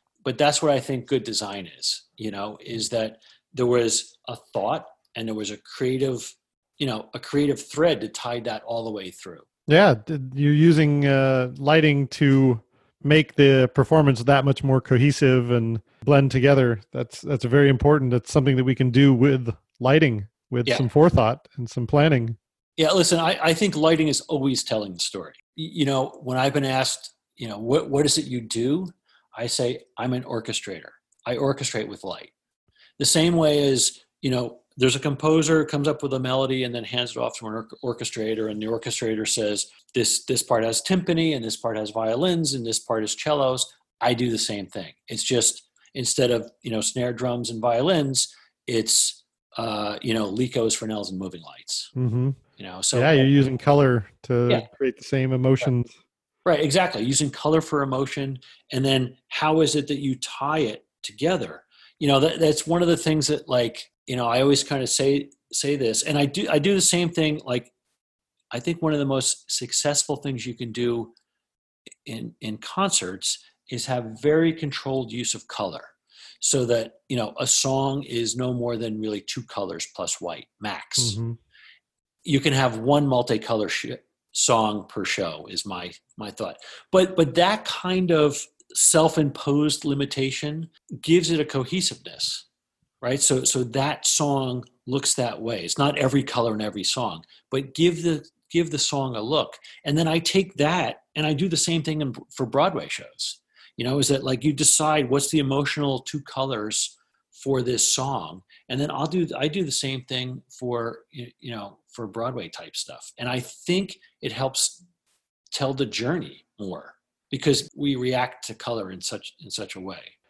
but that's where i think good design is you know is that there was a thought and there was a creative you know a creative thread to tie that all the way through. Yeah you're using uh, lighting to make the performance that much more cohesive and blend together. That's that's very important. That's something that we can do with lighting with yeah. some forethought and some planning. Yeah listen I, I think lighting is always telling the story. You know when i've been asked you know what what is it you do i say i'm an orchestrator i orchestrate with light the same way as you know there's a composer comes up with a melody and then hands it off to an orchestrator and the orchestrator says this this part has timpani and this part has violins and this part is cellos i do the same thing it's just instead of you know snare drums and violins it's uh, you know Lekos, Fresnels, and moving lights. Mm-hmm. You know, so yeah, you're using color to yeah. create the same emotions. Right, exactly. Using color for emotion, and then how is it that you tie it together? You know, that, that's one of the things that, like, you know, I always kind of say say this, and I do I do the same thing. Like, I think one of the most successful things you can do in in concerts is have very controlled use of color, so that you know a song is no more than really two colors plus white max. Mm-hmm. You can have one multicolor sh- song per show is my my thought. But but that kind of self-imposed limitation gives it a cohesiveness right? So so that song looks that way. It's not every color in every song but give the give the song a look. And then i take that and i do the same thing in, for broadway shows. You know is that like you decide what's the emotional two colors for this song and then i'll do i do the same thing for you know for broadway type stuff. And i think it helps tell the journey more because we react to color in such in such a way.